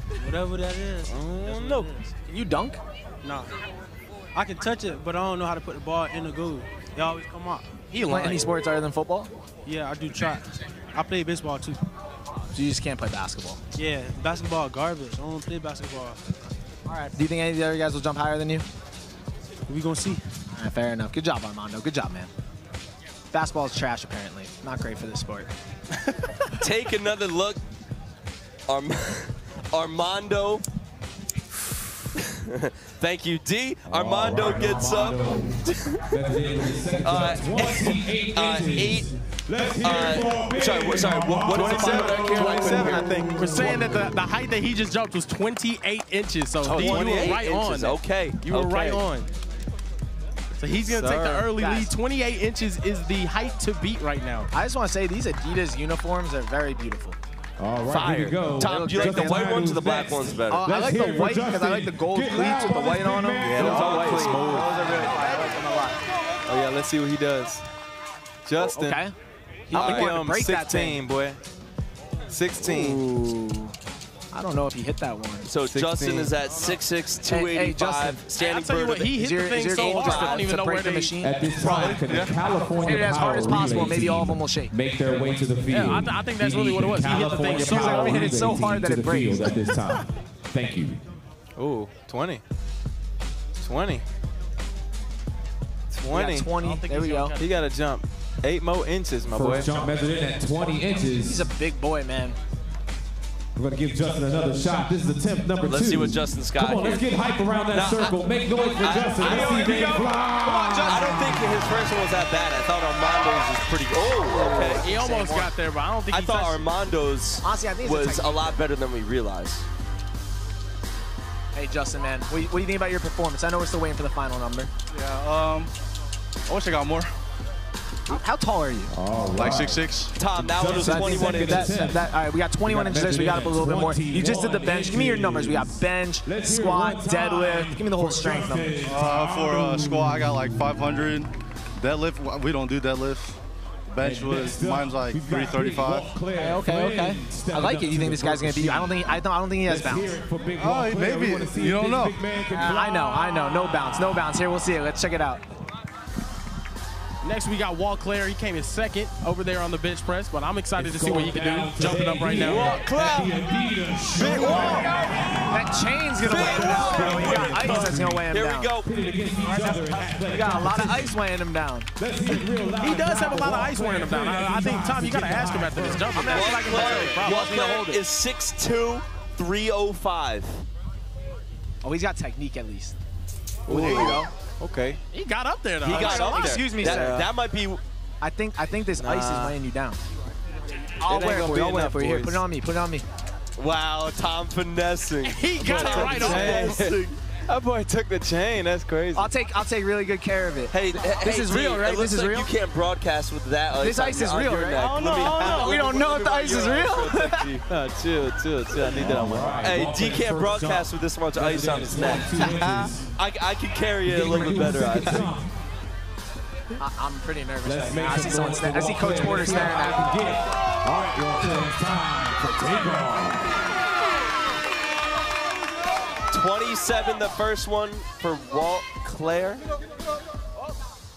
Whatever that is. Oh, no. Can you dunk? No. I can touch it, but I don't know how to put the ball in the goal. They always come out. He Play any sports other than football? Yeah, I do track. I play baseball too. So you just can't play basketball. Yeah, basketball garbage. I don't play basketball. All right. Do you think any of the other guys will jump higher than you? We gonna see. All right, fair enough. Good job, Armondo. Good job, man. Basketball's trash, apparently. Not great for this sport. Take another look. Arm- Armondo. Thank you, D. Armondo All right, gets up. Armondo. Let's get into the second Uh, Uh, eight. Let's hear Uh, for sorry, what, sorry. What, what is the 27, final? 27, I think. We're saying that the, the height that he just jumped was 28 inches. So Oh, D, you were right inches. on. Okay. You were okay. right on. So he's gonna take the early Guys. lead. 28 inches is the height to beat right now. I just want to say these Adidas uniforms are very beautiful. All right, Fire. here we go. Tom, do you like the white ones or the black ones better? Uh, I like the it for white because I like the gold Get cleats with the white on them. Yeah, those are white. Those are really fire. I like them a lot. Oh yeah, let's see what he does. Justin. Okay. He I'll wanted give to him break that thing. 16, boy. 16. Ooh. I don't know if he hit that one. So 16. Justin is at 6'6", 285, Justin. I'll standing tell you what, he hit the thing your so hard. I don't to, even know break where the they. machine? At this time, can the California Hit it as hard as possible. Maybe all of them will shake. make their way to the field? Yeah, I th- I think that's really what it was. He hit the thing so hard. He hit it so hard that it the breaks. At this time. Thank you. Ooh, 20. 20. We got 20. 20. There we go. He got to jump eight more inches, my boy. First jump measured in at 20 inches. He's a big boy, man. We're going to give Justin another shot. This is attempt number Let's two. see what Justin's got Come on, let's get hype around that Now, circle. Make noise for I- Justin. I- Let's see if he can fly. I don't think his first one was that bad. I thought Armondo's was pretty. Oh, okay. He almost got there, but I don't think I he thought. Armondo's Honestly, I think it's a was a lot better than we realized. Hey, Justin, man. What, do you- what do you think about your performance? I know we're still waiting for the final number. Yeah, um, I wish I got more. How tall are you? All right. Like six six. Tom, that one was Justin, 21 second inches. attempt. That, all right, we got 21 We got inches there, so we got up a little bit more. You just did the bench. Give me your numbers. We got bench, Let's squat, deadlift. Give me the whole strength numbers. Uh, for uh, squat, I got like 500. Deadlift, we don't do deadlift. Bench was mine's like 335. Okay, okay, okay. I like it. You think this guy's gonna beat you? I don't think. I don't. I don't think he has bounce. Oh, maybe. You don't know. Uh, I know. I know. No bounce. No bounce. Here, we'll see it. Let's check it out. Next, we got Waltclaire. He came in second over there on the bench press, but I'm excited to see what he can do. Jumping up right now. That chain's gonna weigh him down, bro. You got ice that's gonna weigh him Here down. we go. You got a lot of ice weighing him down. He does have a lot of ice weighing him down. I, I think, Tom, you got to ask him after this jump. I'm Walt asking like Clark, a Walt me to Clark hold it. is 6'2", 305. Oh, he's got technique at least. Oh, there you go. Okay. He got up there though. He got up there. Excuse me, that, sir. That might be. I think I think this ice is weighing you down. I'll ain't wear it gonna for be you. I'll wear it enough, for you. Here, put it on me. Put it on me. Wow, Tom finessing. He got it right on. Hey, that boy took the chain. That's crazy. I'll take I'll take really good care of it. Hey, This hey, is real, right? This is like real? You can't broadcast with that. Ice This ice is real, right? neck. Oh, Let me- we don't know if the ice is real. no, chill, chill, chill. I need that on my. Hey, D can't broadcast with this much ice on his neck. I, I can carry it a little bit better, I think. I, I'm pretty nervous right now. I see someone. noise I see Coach Porter staring at me. All right, Waltclaire, it's time for takeoff. 27, the first one for Walt Claire.